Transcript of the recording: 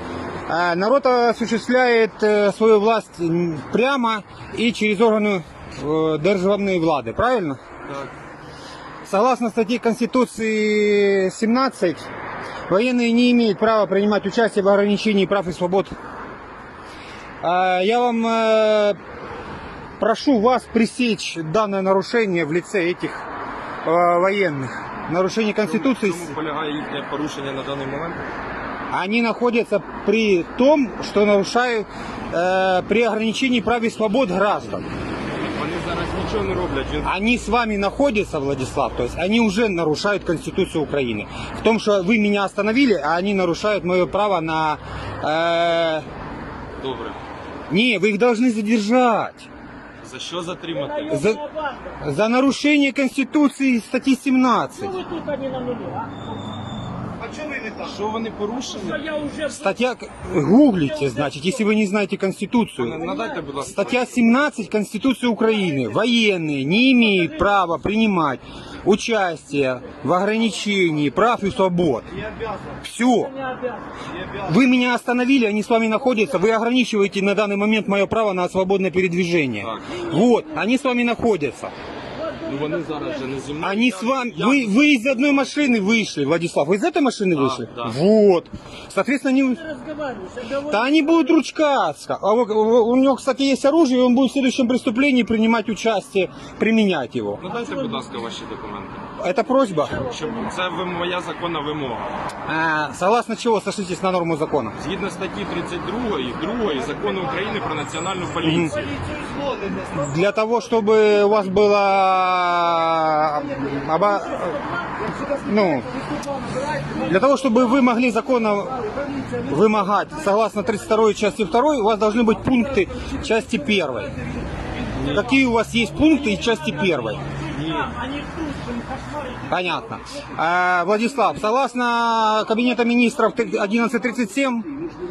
А Народ осуществляет э, свою власть прямо и через органы э, державной влады, правильно? Так. Согласно статье Конституции 17, военные не имеют права принимать участие в ограничении прав и свобод. А, Я вам э, прошу вас пресечь данное нарушение в лице этих Э, военных. Нарушение Конституции. Чому полягає їхнє порушення на данный момент? Они находятся при том, что нарушают э, при ограничении прав и свобод граждан. Они зараз нічого не роблять. Він Они с вами находятся, Владислав, то есть они уже нарушают Конституцию Украины. В том, что вы меня остановили, а они нарушают мое право на... э, добре. не, вы их должны задержать. За що затримати? За, за нарушение Конституции статьи 17. Что вы тут, а не? Що вони порушили? Я. Статья... Гуглите, значит, если вы не знаете Конституцию. Надайте, будь ласка. Статья 17 Конституции Украины. Военные не имеют права принимать участие в ограничении прав и свобод. Все. Не обязан. Вы меня остановили, они с вами находятся, вы ограничиваете на данный момент мое право на свободное передвижение. Вот, они с вами находятся. Ну вони зараз вже не зі мною. Они с вами. Я- Вы, вы из одной машины вышли, Владислав. Вы из этой машины Да, вышли? да. Вот. Соответственно, они. Да они будут ручкаться. А вот, у него, кстати, есть оружие, и он будет в следующем преступлении принимать участие, применять его. Ну дайте, будь ласка, документы. Это просьба. Чому? Це ви- моя законна вимога. А, согласно чего сошлитесь на норму закона? Згідно статті 32 2 закону Украины про національну поліцію. Полицию для того, чтобы у вас было оба- ну, для того, чтобы вы могли законно вымогать, согласно 32 части 2, у вас должны быть пункты части 1. Какие у вас есть пункты из части 1? Там, они тут, блин, кошмарят. Понятно. А, Владислав, согласно Кабинета министров 1137, о,